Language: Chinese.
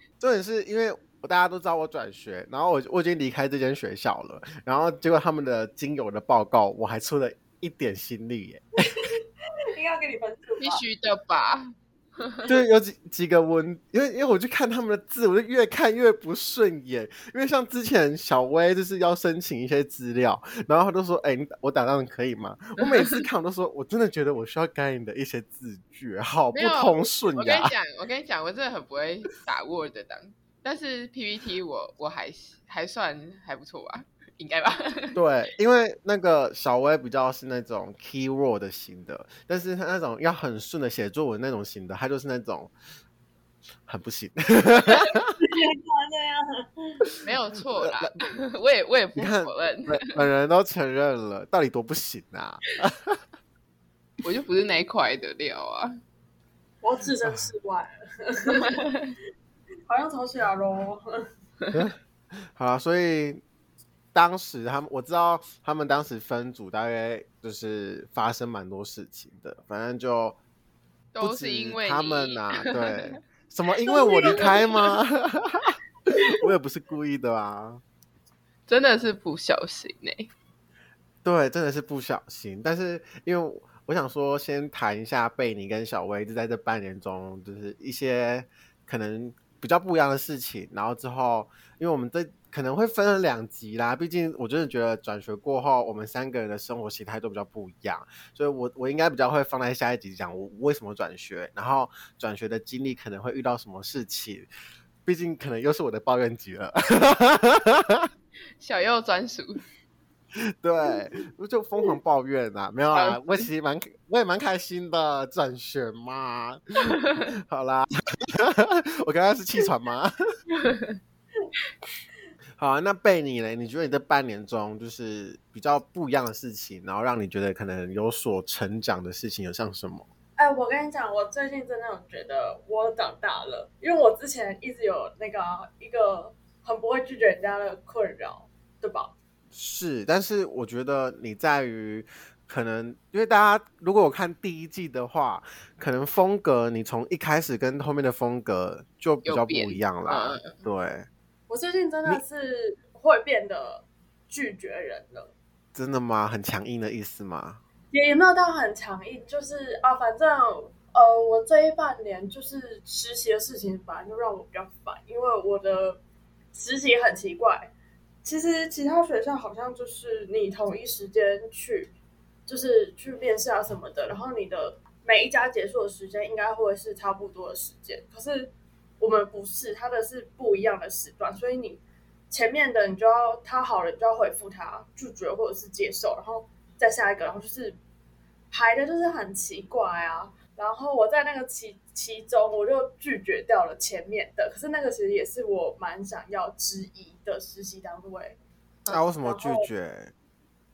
重点是因为我大家都知道我转学，然后我我已经离开这间学校了，然后结果他们的精油的报告我还出了一点心力 耶，应该要给你分数吧必？须的吧？就是有几几个文，因为因为我去看他们的字，我就越看越不顺眼，因为像之前小薇就是要申请一些资料，然后他就说，哎、你我打仗可以吗？我每次看我都说，我真的觉得我需要改你的一些字句，好不没有通顺我跟呀你。讲，我跟你讲，我真的很不会打 Word 的档，但是 PPT 我我还还算还不错吧，应该吧？对，因为那个小薇比较是那种 keyword 的型的，但是他那种要很顺的写作文那种型的，他就是那种很不行。 这样。没有错啦， 我也我也不呃你看否认，本本人都承认了，到底多不行啊？我就不是那一块的料啊。我置身事外， 好像吵起来喽。好啊，所以当时他们我知道他们当时分组大概就是发生蛮多事情的，反正就都不是止因为他你们呐、对，什么因为我离开吗？ 我也不是故意的啊。真的是不小心哎、对，真的是不小心。但是因为我我想说，先谈一下贝尼跟小薇，就在这半年中，就是一些可能比较不一样的事情。然后之后，因为我们这可能会分了两集啦，毕竟我真的觉得转学过后，我们三个人的生活形态都比较不一样，所以我我应该比较会放在下一集讲我我为什么转学，然后转学的经历可能会遇到什么事情。毕竟可能又是我的抱怨集了。小右专属， 对，我就疯狂抱怨啊，没有好啦，我其实蛮我也蛮开心的，转学嘛， 好啦， 我刚刚是气喘吗？ 好啊、那贝你嘞？你觉得你这半年中就是比较不一样的事情，然后让你觉得可能有所成长的事情，有像什么？哎，我跟你讲，我最近真的有觉得我长大了，因为我之前一直有那个啊一个很不会拒绝人家的困扰，对吧？是，但是我觉得你在于可能，因为大家如果有看第一季的话，可能风格你从一开始跟后面的风格就比有较不变一样啦。嗯对，我最近真的是会变得拒绝人了，真的吗？很强硬的意思吗？也也没有到很强硬，就是啊，反正呃，我这一半年就是实习的事情，反正就让我比较烦，因为我的实习很奇怪。其实其他学校好像就是你同一时间去，就是去面试啊什么的，然后你的每一家结束的时间应该会是差不多的时间，可是我们不是，它的是不一样的时段，所以你前面的你就要他好了，你就要回复他拒绝或者是接受，然后再下一个，然后就是排的就是很奇怪啊。然后我在那个其其中，我就拒绝掉了前面的，可是那个其实也是我蛮想要之一的实习单位，那、为什么拒绝？